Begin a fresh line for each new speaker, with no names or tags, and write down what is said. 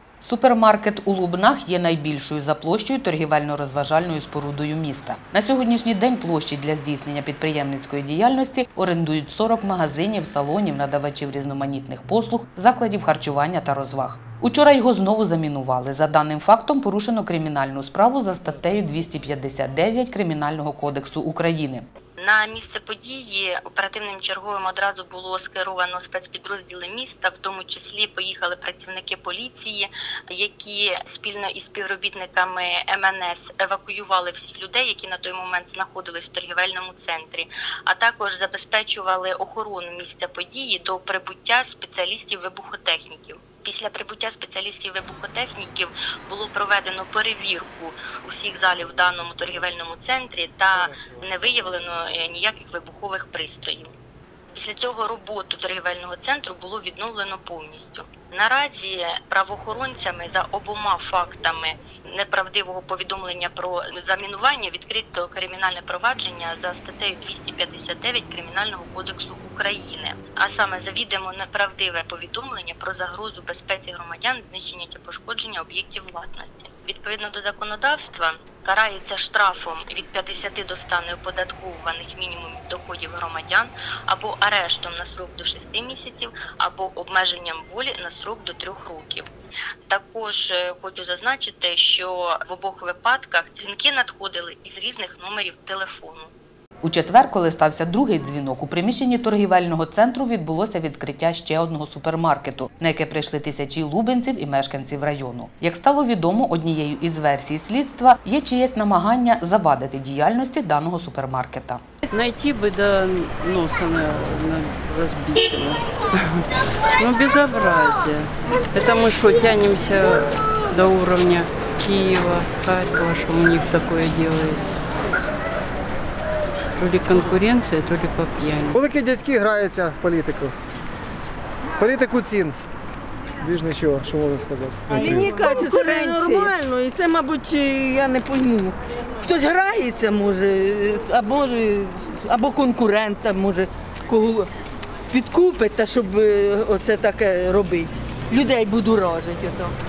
Супермаркет у Лубнах є найбільшою за площею торгівельно-розважальною спорудою міста. На сьогоднішній день площі для здійснення підприємницької діяльності орендують 40 магазинів, салонів, надавачів різноманітних послуг, закладів харчування та розваг. Учора його знову замінували. За даним фактом порушено кримінальну справу за статтею 259 Кримінального кодексу України.
На місце події оперативним черговим одразу було скеровано спецпідрозділи міста, в тому числі поїхали працівники поліції, які спільно із співробітниками МНС евакуювали всіх людей, які на той момент знаходились в торгівельному центрі, а також забезпечували охорону місця події до прибуття спеціалістів вибухотехніків. Після прибуття спеціалістів вибухотехніків було проведено перевірку усіх залів в даному торгівельному центрі та не виявлено е, ніяких вибухових пристроїв. Після цього роботу торгівельного центру було відновлено повністю. Наразі правоохоронцями за обома фактами неправдивого повідомлення про замінування відкрито кримінальне провадження за статтею 259 Кримінального кодексу України, а саме завідомо неправдиве повідомлення про загрозу безпеці громадян, знищення чи пошкодження об'єктів власності. Відповідно до законодавства карається штрафом від 50 до 100 неоподаткованих мінімумів доходів громадян або арештом на срок до 6 місяців, або обмеженням волі на срок до 3 років. Також е, хочу зазначити, що в обох випадках дзвінки надходили із різних номерів телефону.
У четвер, коли стався другий дзвінок, у приміщенні торгівельного центру відбулося відкриття ще одного супермаркету, на яке прийшли тисячі лубенців і мешканців району. Як стало відомо, однією із версій слідства є чиєсь намагання завадити діяльності даного супермаркета.
Найти би до носа на, на. Ну, безобразие. Это мы что, тянемся до уровня Киева, Харькова, что у них такое делается. То ли конкуренция, то ли по пьяни.
Великі дядьки граються в політику. Політику цін. Більш нічого, що можу сказати.
Мені кажеться, це нормально, і це, мабуть, я не пойму. Хтось грається, може, а може, або конкурента, може, кого підкупить, та щоб е, оце таке робити. Людей будуражить ото.